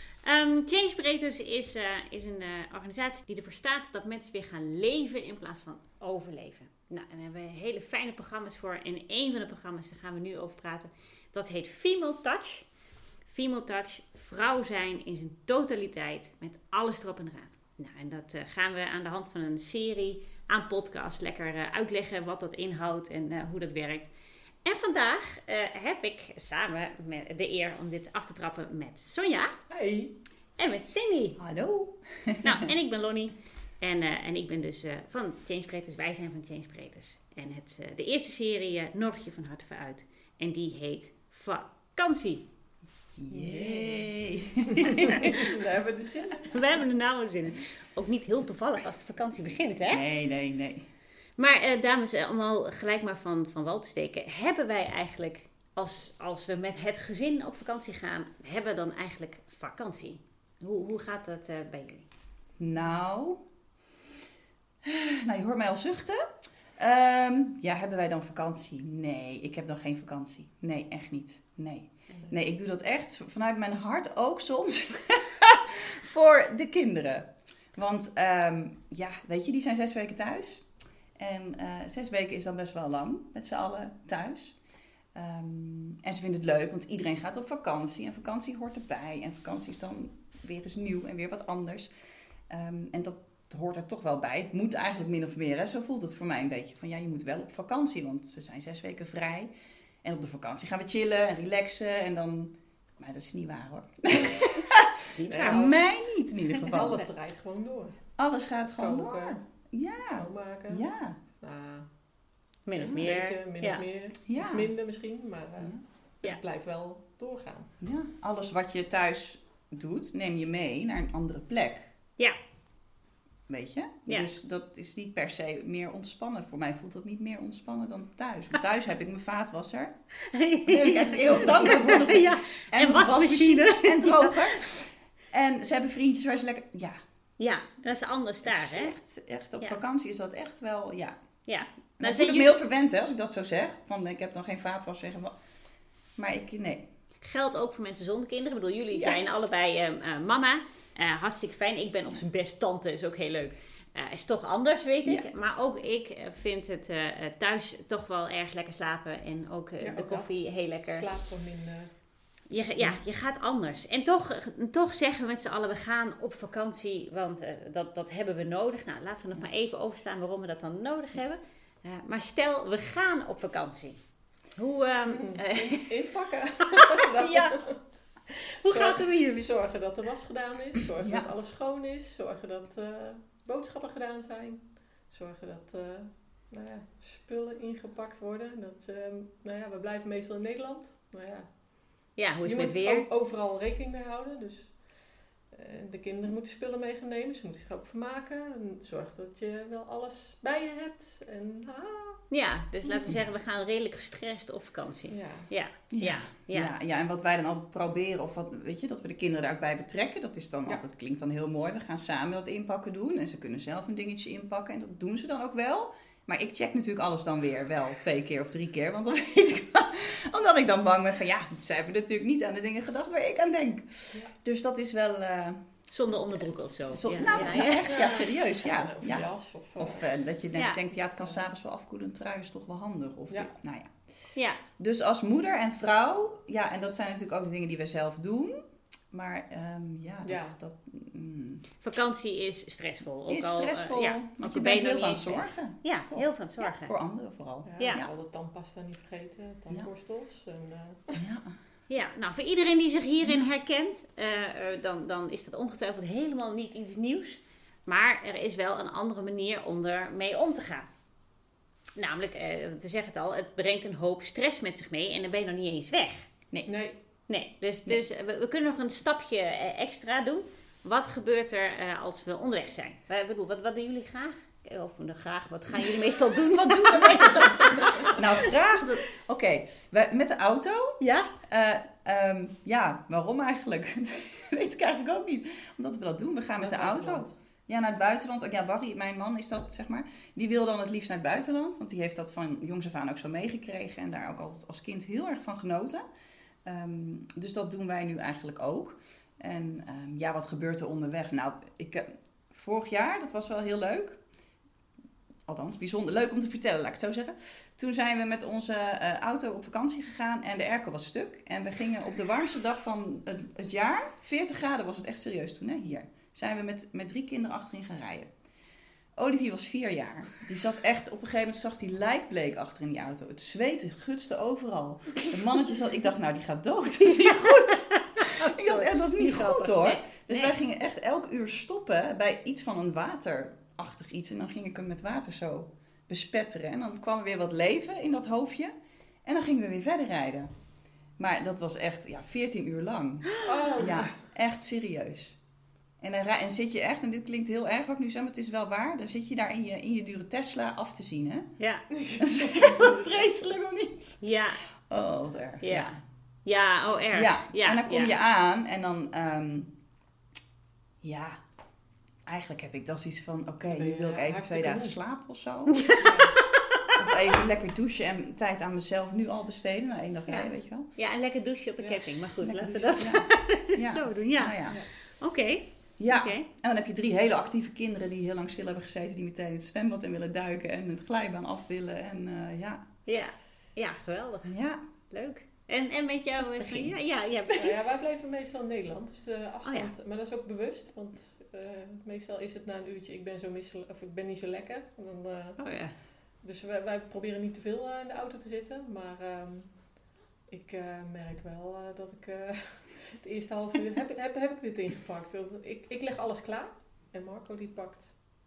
Ehm Change Creators is, eh, is een eh, organisatie die ervoor staat dat mensen weer gaan leven in plaats van overleven. Nou, en daar hebben we hele fijne programma's voor. En een van de programma's, daar gaan we nu over praten, dat heet Female Touch. Female Touch, vrouw zijn in zijn totaliteit, met alles erop en eraan. Nou, en dat eh, gaan we aan de hand van een serie aan podcast lekker eh, uitleggen wat dat inhoudt en eh, hoe dat werkt. En vandaag eh, heb ik samen met de eer om dit af te trappen met Sonja Hey. en met Cindy. Hallo. Nou, en ik ben Lonnie. En, eh, en ik ben dus eh, van Change Breeders. Wij zijn van Change Breeders. En het, eh, de eerste serie eh, nodig je van harte voor uit. En die heet Vakantie. Yay. Daar hebben we de zin. We hebben er nou wel zin in. Ook niet heel toevallig als de vakantie begint, hè? Nee, nee, nee. Maar eh, dames, eh, om al gelijk maar van, van wal te steken. Hebben wij eigenlijk, als, als we met het gezin op vakantie gaan, hebben we dan eigenlijk vakantie? Hoe, hoe gaat dat eh, bij jullie? Nou. Nou, je hoort mij al zuchten. Ehm, ja, hebben wij dan vakantie? Nee, ik heb dan geen vakantie. Nee, echt niet. Nee. Nee, ik doe dat echt vanuit mijn hart ook soms voor de kinderen. Want ehm, ja, weet je, die zijn zes weken thuis. En eh, zes weken is dan best wel lang met z'n allen thuis. Ehm, en ze vinden het leuk, want iedereen gaat op vakantie. En vakantie hoort erbij. En vakantie is dan weer eens nieuw en weer wat anders. Ehm, en dat hoort er toch wel bij. Het moet eigenlijk min of meer. Hè? Zo voelt het voor mij een beetje. Van ja, je moet wel op vakantie, want ze zijn zes weken vrij. En op de vakantie gaan we chillen en relaxen. En dan... Maar dat is niet waar hoor. Is niet Nee. waar. Nou. Mij niet in ieder geval. Alles draait gewoon door. Alles gaat gewoon door. Koken, Ja. schoonmaken. Ja. Nou, Min of een meer. beetje, min Ja. of meer. Ja. Iets minder misschien, maar eh, Ja. het blijft wel doorgaan. ja. Alles wat je thuis doet, neem je mee naar een andere plek. Ja. Weet je? Ja. Dus dat is niet per se meer ontspannen. Voor mij voelt dat niet meer ontspannen dan thuis. Want thuis heb ik mijn vaatwasser. Daar ben ik echt heel dankbaar voor. nog steeds. Ja. En wasmachine. En droger. En ze hebben vriendjes waar ze lekker... Ja, ja, dat is anders dat daar, is hè? Echt, echt op Ja. vakantie is dat echt wel... Ja, Ja. zijn Nou, ik me jullie- heel verwend hè, als ik dat zo zeg. Van ik heb dan geen vaatwasser. en wa- Maar ik, nee. geldt ook voor mensen zonder kinderen. Ik bedoel, jullie Ja. zijn allebei ehm, eh, mama. Eh, hartstikke fijn. Ik ben op zijn best tante, is ook heel leuk. Eh, is toch anders, weet ik. Ja. Maar ook ik eh, vind het eh, eh, thuis toch wel erg lekker slapen. En ook eh, Ja, de ook koffie heel lekker. Slaap gewoon minder. Je, ga- ja, je gaat anders. En toch, eh, toch zeggen we met z'n allen, we gaan op vakantie, want eh, dat, dat hebben we nodig. Nou, laten we nog maar even overstaan waarom we dat dan nodig hebben. Eh, maar stel, we gaan op vakantie. Hoe, ehm, eh, In- Inpakken. ja. Hoe Zo. gaat het met jullie? Zorgen dat de was gedaan is. Zorgen Ja. dat alles schoon is. Zorgen dat eh, boodschappen gedaan zijn. Zorgen dat eh, nou ja, spullen ingepakt worden. Dat, eh, nou ja, we blijven meestal in Nederland. Nou ja, Ja, hoe is je het met moet weer? ook overal rekening mee houden. Dus eh, de kinderen moeten spullen mee gaan nemen. Ze moeten zich ook vermaken. En zorg dat je wel alles bij je hebt. En, ah, Ja, dus laten we zeggen, we gaan redelijk gestrest op vakantie. ja. Ja, ja, Ja. ja. Ja, en wat wij dan altijd proberen, of wat, weet je, dat we de kinderen daar ook bij betrekken, dat is dan Ja. altijd, klinkt dan heel mooi. We gaan samen dat inpakken doen en ze kunnen zelf een dingetje inpakken en dat doen ze dan ook wel. Maar ik check natuurlijk alles dan weer wel twee keer of drie keer, want dan weet ik wel, omdat ik dan bang ben van ja, zij hebben natuurlijk niet aan de dingen gedacht waar ik aan denk. Dus dat is wel, eh, Zonder onderbroek of zo. zo- ja, nou, ja, nou ja. echt, ja, serieus, ja. Of een ja. jas. Of, eh, Of eh, dat je net Ja. denkt, ja, het kan s'avonds wel afkoelen, een trui is toch wel handig. Of Ja. dit, nou ja. Ja, Dus als moeder en vrouw, ja, en dat zijn natuurlijk ook de dingen die wij zelf doen. Maar ehm, ja, dat, Ja. dat mm, vakantie is stressvol. Ook is al, eh, stressvol. ja, want ook je al bent nog heel niet van eens- zorgen. Ja, Toch? heel van Ja, zorgen. voor anderen vooral. ja, Ja. ja. Al de tandpasta niet vergeten. Tandborstels. En, eh, Ja. Ja, nou voor iedereen die zich hierin herkent, eh, eh, dan, dan is dat ongetwijfeld helemaal niet iets nieuws. Maar er is wel een andere manier om er mee om te gaan. Namelijk, eh, te zeggen het al, het brengt een hoop stress met zich mee en dan ben je nog niet eens weg. nee. Nee, dus, dus we, we kunnen nog een stapje eh, extra doen. Wat gebeurt er eh, als we onderweg zijn? Wij- ik bedoel, Wat, wat doen jullie graag? Eh, Of nou, graag, wat gaan jullie meestal doen? Wat doen we meestal? nou, graag. dat- Oké, wij- met de auto. Ja? eh, ehm, ja, waarom eigenlijk? weet ik eigenlijk ook niet. Omdat we dat doen. We gaan met de Dat maakt auto. wat. Ja, naar het buitenland. Ja, Barry, mijn man is dat, zeg maar. Die wil dan het liefst naar het buitenland. Want die heeft dat van jongs af aan ook zo meegekregen. En daar ook altijd als kind heel erg van genoten. Ehm, dus dat doen wij nu eigenlijk ook. En ehm, ja, wat gebeurt er onderweg? Nou, ik, eh, vorig jaar, dat was wel heel leuk. Althans, bijzonder leuk om te vertellen, laat ik het zo zeggen. Toen zijn we met onze eh, auto op vakantie gegaan en de airco was stuk. En we gingen op de warmste dag van het, het jaar, 40 graden was het echt serieus toen, hè, hier zijn we met, met drie kinderen achterin gaan rijden. Olivier was vier jaar. Die zat echt, op een gegeven moment zag hij lijkbleek achter in die auto. Het zweet gutste overal. Het mannetje zat, ik dacht, nou die gaat dood. Is niet goed? Ik dacht, echt, dat is niet goed hoor. Nee, Dus nee. wij gingen echt elk uur stoppen bij iets van een waterachtig iets. En dan ging ik hem met water zo bespetteren. En dan kwam er weer wat leven in dat hoofdje. En dan gingen we weer verder rijden. Maar dat was echt ja, 14 uur lang. Oh, Ja, echt serieus. En dan ra- en zit je echt, en dit klinkt heel erg wat ik nu zeg, maar het is wel waar. Dan zit je daar in je, in je dure Tesla af te zien, hè? Ja. Dat is echt vreselijk of niet? Ja. Oh, wat erg. Ja. Ja, oh erg. Ja. en dan kom ja. je aan en dan, ehm, ja, eigenlijk heb ik dan zoiets van, oké, nu Nee, wil ik ja, even twee hartstikke dagen moe. slapen of zo. Of even lekker douchen en tijd aan mezelf nu al besteden. Nou, één dag Ja. rijden, weet je wel. Ja, en lekker douchen op een Ja. camping. Maar goed, Lekker laten we dat douchen, Ja. zo doen. Ja, Nou ja. oké. Ja, oké. En dan heb je drie hele actieve kinderen die heel lang stil hebben gezeten, die meteen het zwembad in willen duiken en het glijbaan af willen. En eh, ja, Ja. ja, geweldig. ja, Leuk. En, en met jou Dat is het eh, begin. Ja, ja, ja. Nou ja, wij blijven meestal in Nederland, dus de afstand. Maar dat is ook bewust, want eh, meestal is het na een uurtje, ik ben, zo missel- of ik ben niet zo lekker. En Dan, eh, Oh ja. dus wij, wij proberen niet te veel eh, in de auto te zitten. Maar ehm, ik eh, merk wel eh, dat ik eh het eerste half uur heb, heb, heb ik dit ingepakt. Want ik, ik leg alles klaar en Marco die pakt